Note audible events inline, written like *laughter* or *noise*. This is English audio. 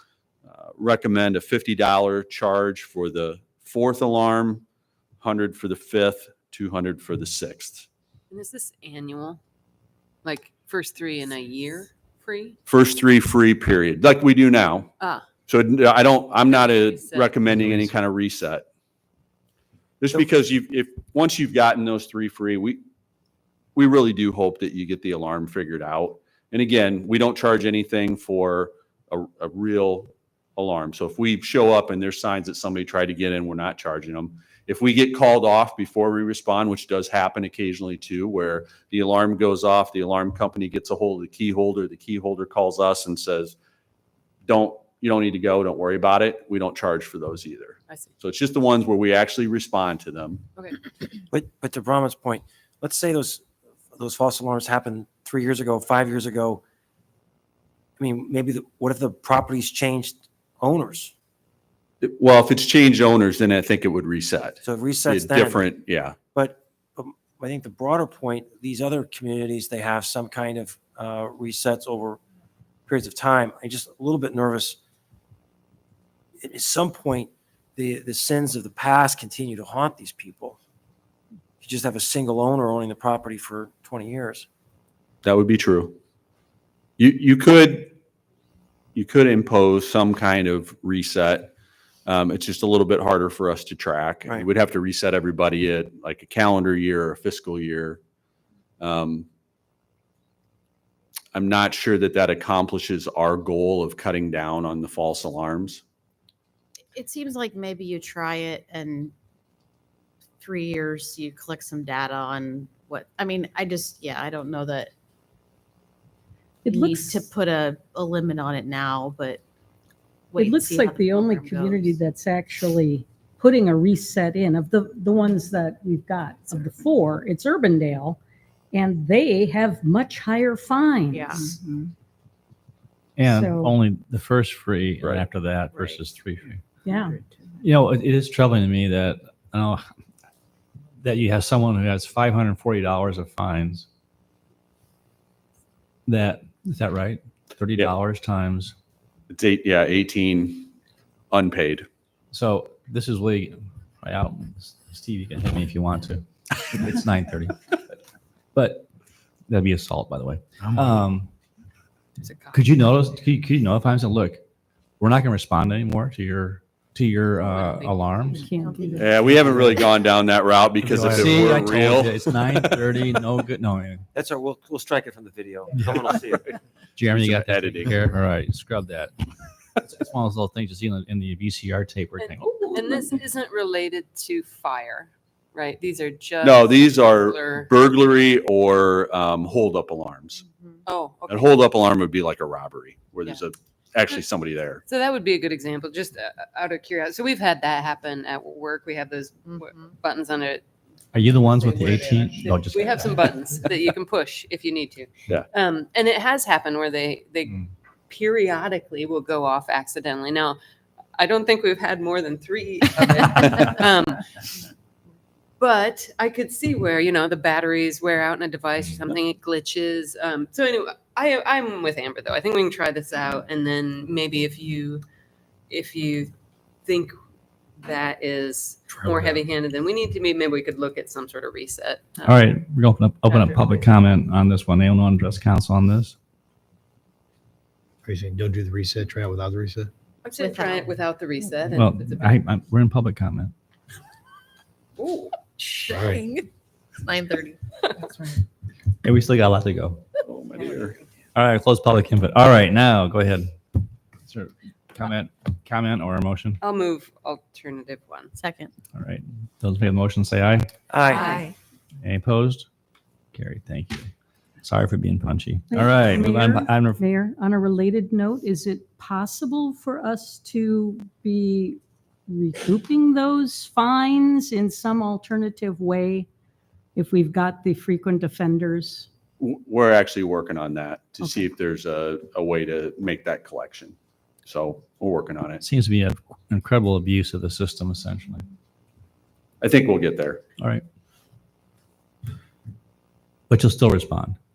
uh, recommend a $50 charge for the fourth alarm, 100 for the fifth, 200 for the sixth. And is this annual? Like first three in a year free? First three free period, like we do now. Ah, So I don't, I'm not uh, Reset. recommending any kind of reset. Just because you, if, once you've gotten those three free, we, we really do hope that you get the alarm figured out. And again, we don't charge anything for a, a real alarm. So if we show up and there's signs that somebody tried to get in, we're not charging them. If we get called off before we respond, which does happen occasionally too, where the alarm goes off, the alarm company gets a hold of the key holder, the key holder calls us and says, don't, you don't need to go, don't worry about it. We don't charge for those either. I see. So it's just the ones where we actually respond to them. But but to Brahma's point, let's say those those false alarms happened three years ago, five years ago. I mean, maybe the, what if the property's changed owners? It- Well, if it's changed owners, then I think it would reset. So it Be a resets then. Different, yeah. But, but I think the broader point, these other communities, they have some kind of uh, resets over periods of time. I'm just a little bit nervous. At at some point, the, the sins of the past continue to haunt these people. You just have a single owner owning the property for 20 years. That would be true. You, you could, you could impose some kind of reset. Um, it's just a little bit harder for us to track. Right. We would have to reset everybody at like a calendar year or a fiscal year. Um, I'm not sure that that accomplishes our goal of cutting down on the false alarms. it seems like maybe you try it and three years you collect some data on what i mean i just yeah i don't know that It you looks, need to put a, a limit on it now but wait it and looks see how like the only program community goes. that's actually putting a reset in of the, the ones that we've got of the four, it's Urbandale. And they have much higher fines. Yeah. And So- only the first free and Right. after that Right. versus three free. Yeah. You know, it, it is troubling to me that uh, that you have someone who has five hundred forty dollars of fines. That is that right? Thirty dollars times. It's eight, yeah, 18 unpaid. So this is really. I don't- Steve, you can hit me if you want to. It's nine thirty, but that'd be assault, by the way. Um, there's a cop. could you notice? Could you, could you notify him? and Say, look, we're not going to respond anymore to your to your uh, alarms. Can't do that. Yeah, we haven't really gone down that route because *laughs* if See, it were I told real. you, *laughs* it's nine thirty. *laughs* no good. No, yeah. That's our, we'll, we'll strike it from the video. Someone will see it. Jeremy, you Some got that editing. here. All right, scrub that. It's it's one of those little things you see in the, in the VCR tape or And- thing. And this isn't related to fire, right? These are just. No, these are regular- burglary or um, holdup alarms. Mhm. Oh, An okay. holdup alarm would be like a robbery where there's a actually somebody there. So that would be a good example, just uh, out of curiosity. So we've had that happen at work. We have those w- Mhm. buttons on it. Are you the ones with the eighteen? No, just We have some buttons that you can push if you need to. Yeah. Um, and it has happened where they, they Mm. periodically will go off accidentally. Now, I don't think we've had more than three of it. *laughs* um, but I could see where you know the batteries wear out in a Mm, device or something, it glitches. Um, so anyway, I, I'm with Amber though. I think we can try this out, and then maybe if you if you think that is more heavy-handed than we need to be, maybe we could look at some sort of reset. Um, All right, we're gonna open up open up public comment on this one. They don't want to address council on this. Are you saying don't do the reset, try out without the reset? I'm saying try it without the reset. and Well, it's a- I, I, we're in public comment. Ooh. Sorry. it's 930 And we still got a lot to go. Oh, my dear. All right, close public input. All right, now go ahead. Sir, Comment, comment or a motion? I'll move alternative one. second All right, those in favor of the motion say aye. Aye. Any opposed? Carried, thank you. Sorry for being punchy. All right, move on. Mayor? Item number Mayor, on a related note, is it possible for us to be recouping those fines in some alternative way? If we've got the frequent offenders? W- We're actually working on that to see if there's a, a way to make that collection. So we're working on It it. seems to be an incredible abuse of the system, essentially. I think we'll get there. All right. But you'll still respond.